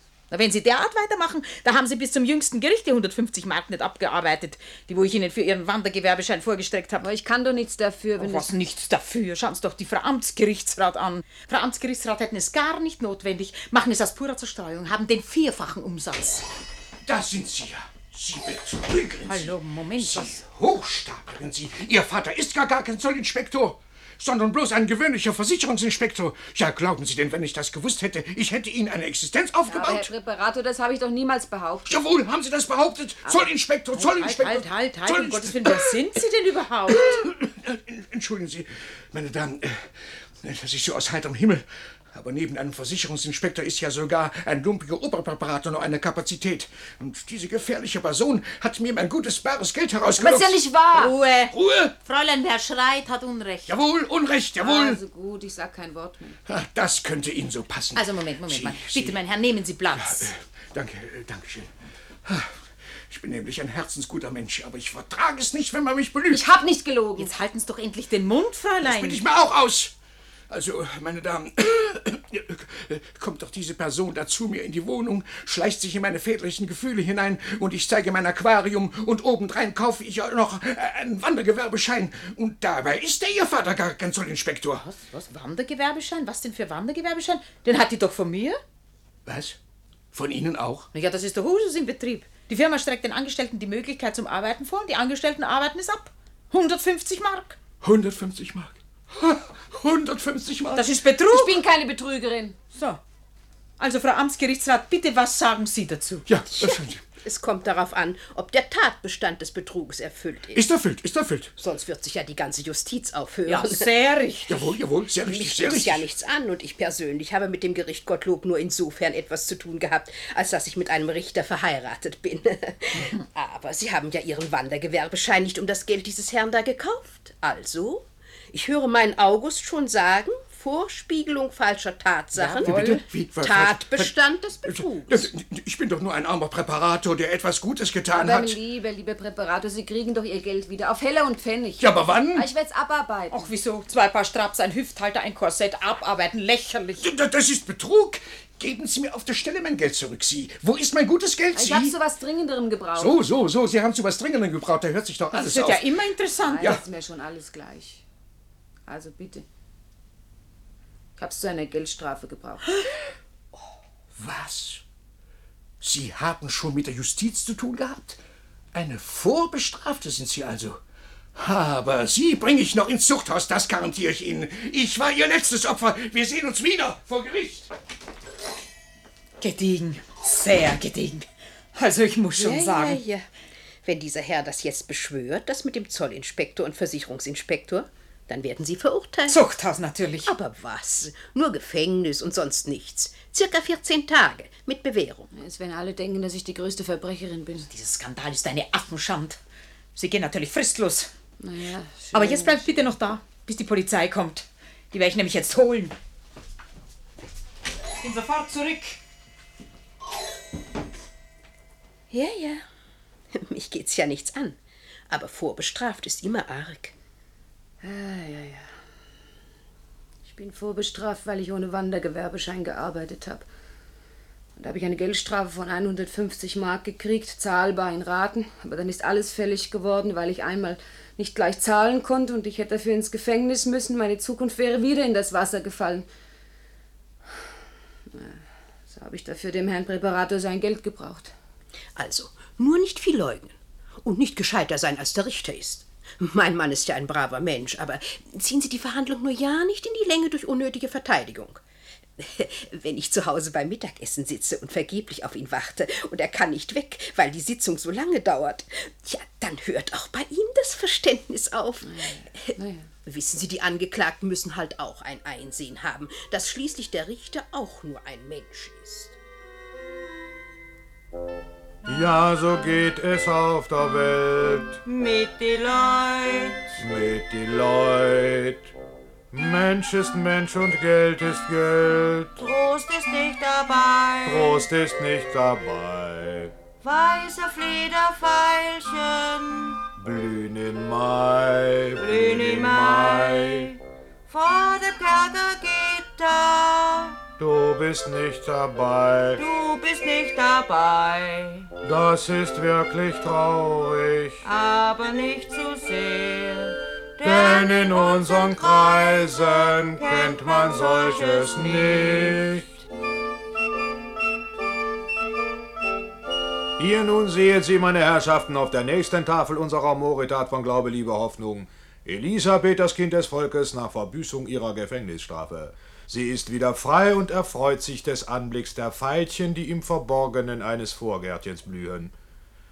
Na, wenn Sie derart weitermachen, da haben Sie bis zum jüngsten Gericht die 150 Mark nicht abgearbeitet, die wo ich Ihnen für Ihren Wandergewerbeschein vorgestreckt habe. Aber ich kann doch nichts dafür, wenn Oh, was ich... nichts dafür? Schauen Sie doch die Frau Amtsgerichtsrat an. Frau Amtsgerichtsrat hätten es gar nicht notwendig, machen es aus purer Zerstreuung, haben den vierfachen Umsatz. Da sind Sie ja. Sie betrügen. Hallo, Moment, was? Hochstaplerin Sie. Ihr Vater ist gar, gar kein Zollinspektor, sondern bloß ein gewöhnlicher Versicherungsinspektor. Ja, glauben Sie denn, wenn ich das gewusst hätte, ich hätte Ihnen eine Existenz Aber Herr aufgebaut? Präparator, das habe ich doch niemals behauptet. Jawohl, haben Sie das behauptet? Zollinspektor, Halt, Zollinspektor. halt, halt, halt, um Zollinspektor. Gottes Willen, wer sind Sie denn überhaupt? Entschuldigen Sie, meine Damen, äh, das ist so aus heiterem Himmel. Aber neben einem Versicherungsinspektor ist ja sogar ein lumpiger Oberpräparator noch eine Kapazität. Und diese gefährliche Person hat mir mein gutes bares Geld herausgelockt. wahr. Ruhe! Ruhe! Fräulein, wer schreit, hat Unrecht. Jawohl, Unrecht, jawohl! Also gut, ich sag kein Wort mehr. Ah, das könnte Ihnen so passen. Also Moment, Moment Sie, mal. Sie, Bitte, mein Herr, nehmen Sie Platz. Danke, äh, danke schön. Ah, Ich bin nämlich ein herzensguter Mensch, aber ich vertrage es nicht, wenn man mich belügt. Ich hab nicht gelogen. Jetzt halten Sie doch endlich den Mund, Fräulein. bin ich mir auch aus. Also, meine Damen, äh, kommt doch diese Person dazu mir in die Wohnung, schleicht sich in meine väterlichen Gefühle hinein und ich zeige mein Aquarium und obendrein kaufe ich auch noch äh, einen Wandergewerbeschein. Und dabei ist der Ihr Vater gar kein Zollinspektor. Was, was? Wandergewerbeschein? Was denn für Wandergewerbeschein? Den hat die doch von mir? Was? Von Ihnen auch? Na Ja, das ist der Usus im Betrieb. Die Firma streckt den Angestellten die Möglichkeit zum Arbeiten vor und die Angestellten arbeiten es ab. 150 Mark. 150 Mark. Ha, 150 Mark. Das ist Betrug. Ich bin keine Betrügerin. So. Also, Frau Amtsgerichtsrat, bitte, was sagen Sie dazu? ja, das stimmt. Es kommt darauf an, ob der Tatbestand des Betruges erfüllt ist. Ist erfüllt, ist erfüllt. Sonst wird sich ja die ganze Justiz aufhören. Ja, sehr richtig. Jawohl, jawohl, sehr richtig, Mich sehr geht es ja richtig. nichts an und ich persönlich habe mit dem Gericht Gottlob nur insofern etwas zu tun gehabt, als dass ich mit einem Richter verheiratet bin. Aber Sie haben ja Ihren Wandergewerbeschein nicht um das Geld dieses Herrn da gekauft. Also, ich höre meinen August schon sagen, Vorspiegelung falscher Tatsachen, Wie bitte? Wie? Was- was- Tatbestand des Äh, Betrugs. Ich bin doch nur ein armer Präparator, der etwas Gutes getan Aber hat. liebe, liebe Präparator, Sie kriegen doch Ihr Geld wieder. Auf Heller und Pfennig. Ja, aber wann? Ah, Aber Ich werd's abarbeiten. Ach, wieso? Zwei Paar Straps, ein Hüfthalter, ein Korsett, abarbeiten, lächerlich. D- d- Das ist Betrug. Geben Sie mir auf der Stelle mein Geld zurück, Sie. Wo ist mein gutes Geld, ich hab Sie? zu was Dringenderem gebraucht. So, so, so. Sie haben zu was Dringendem gebraucht. Da hört sich doch Das alles wird auf. ja immer interessant. Nein, Ja. ist mir schon alles gleich. Also bitte. Ich hab's zu einer Geldstrafe gebraucht. Was? Sie haben schon mit der Justiz zu tun gehabt? Eine Vorbestrafte sind Sie also. Aber Sie bringe ich noch ins Zuchthaus, das garantiere ich Ihnen. Ich war Ihr letztes Opfer. Wir sehen uns wieder vor Gericht. Gediegen. Sehr gediegen. Also, ich muss schon ja, sagen. Ja, ja. Wenn dieser Herr das jetzt beschwört, das mit dem Zollinspektor und Versicherungsinspektor, dann werden Sie verurteilt. Zuchthaus natürlich. Aber was? Nur Gefängnis und sonst nichts. Circa 14 Tage mit Bewährung. Es werden alle denken, dass ich die größte Verbrecherin bin. Dieser Skandal ist eine Affenschand. Sie gehen natürlich fristlos. Naja, schön. Aber jetzt bleibt bitte noch da, bis die Polizei kommt. Die werde ich nämlich jetzt holen. Ich bin sofort zurück. Ja, ja. Mich geht's ja nichts an. Aber vorbestraft ist immer arg. Ah, ich bin vorbestraft, weil ich ohne Wandergewerbeschein gearbeitet habe. Und da habe ich eine Geldstrafe von 150 Mark gekriegt, zahlbar in Raten. Aber dann ist alles fällig geworden, weil ich einmal nicht gleich zahlen konnte und ich hätte dafür ins Gefängnis müssen. Meine Zukunft wäre wieder in das Wasser gefallen. Na, So habe ich dafür dem Herrn Präparator sein Geld gebraucht. Also, nur nicht viel leugnen. Und nicht gescheiter sein, als der Richter ist. Mein Mann ist ja ein braver Mensch, aber ziehen Sie die Verhandlung nur ja nicht in die Länge durch unnötige Verteidigung. Wenn ich zu Hause beim Mittagessen sitze und vergeblich auf ihn warte und er kann nicht weg, weil die Sitzung so lange dauert, ja, dann hört auch bei ihm das Verständnis auf. Naja. Wissen Sie, die Angeklagten müssen halt auch ein Einsehen haben, dass schließlich der Richter auch nur ein Mensch ist. Ja, so geht es auf der Welt mit die Leut, mit die Leut. Mensch ist Mensch und Geld ist Geld. Trost ist nicht dabei, Trost ist nicht dabei. weiße Flederfeilchen Blühen im Mai, blühen im Mai. Vor dem Kerkergitter, Du bist nicht dabei. du bist nicht dabei, Das ist wirklich traurig. aber nicht zu sehr, Denn in unseren Kreisen kennt man solches nicht. Hier nun sehen Sie, meine Herrschaften, auf der nächsten Tafel unserer Moritat von Glaube, Liebe, Hoffnung. Elisabeth, das Kind des Volkes, nach Verbüßung ihrer Gefängnisstrafe. Sie ist wieder frei und erfreut sich des Anblicks der Veilchen, die im Verborgenen eines Vorgärtchens blühen.